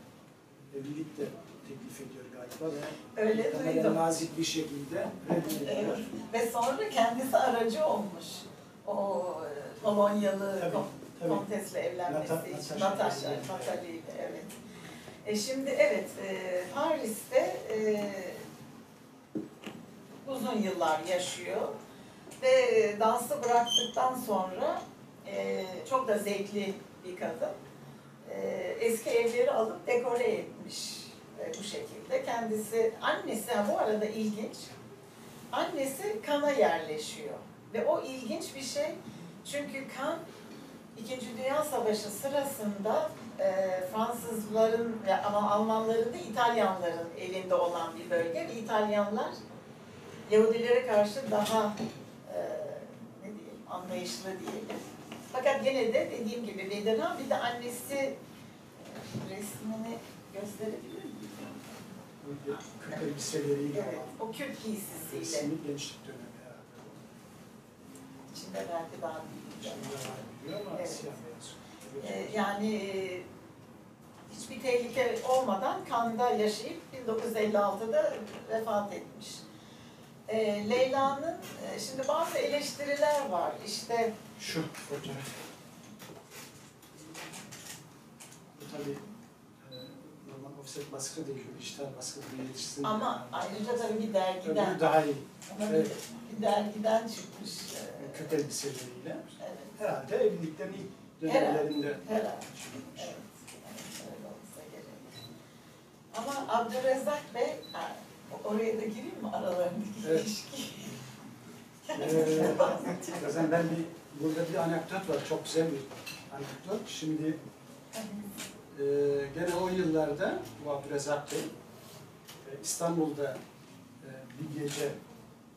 Ee, evlilik de teklif ediyor galiba ve Öyle duydum. nazik bir şekilde reddediyor. Evet. Ve sonra kendisi aracı olmuş. O e, Polonyalı Tabii, kom- tabii. kontesle evlenmesi Nata- için. Natasha. Natasha, Natalie ile, evet. E şimdi evet, e, Paris'te e, uzun yıllar yaşıyor. Ve dansı bıraktıktan sonra e, çok da zevkli bir kadın. E, eski evleri alıp dekore etmiş e, bu şekilde. Kendisi, annesi, ha, bu arada ilginç, annesi Kan'a yerleşiyor. Ve o ilginç bir şey çünkü Kan İkinci Dünya Savaşı sırasında e, Fransızların ama Almanların da İtalyanların elinde olan bir bölge ve İtalyanlar Yahudilere karşı daha e, ne diyeyim anlayışlı diyelim. Fakat gene de dediğim gibi Bedirhan bir de annesi e, resmini gösterebilir miyim? Kırk elbiseleriyle Evet, o Kürt giysisiyle. resmi gençlik dönemi herhalde. İçinde belki daha büyük. Biliyor ama Evet. siyah. Ee, yani e, hiçbir tehlike olmadan Kanda yaşayıp 1956'da vefat etmiş. E, Leyla'nın e, şimdi bazı eleştiriler var. İşte Şu fotoğraf. Bu tabii e, normal offset baskı değil, dijital baskı yetişsin. ama ayrıca tabii bir Öbürü dergiden, daha iyi. ama Evet. bir dergiden çıkmış. e, Kötü elbiseleriyle. Evet, Herhalde evliliklerin ilk dönemlerinde herhalde. çıkmış. Evet. Ama Abdurrezzak Bey, ha, oraya da gireyim mi aralarındaki Evet. ilişki? Ee, ben bir, burada bir anekdot var, çok güzel bir anekdot. Şimdi e, gene o yıllarda bu Abdülrezzak Bey e, İstanbul'da e, bir gece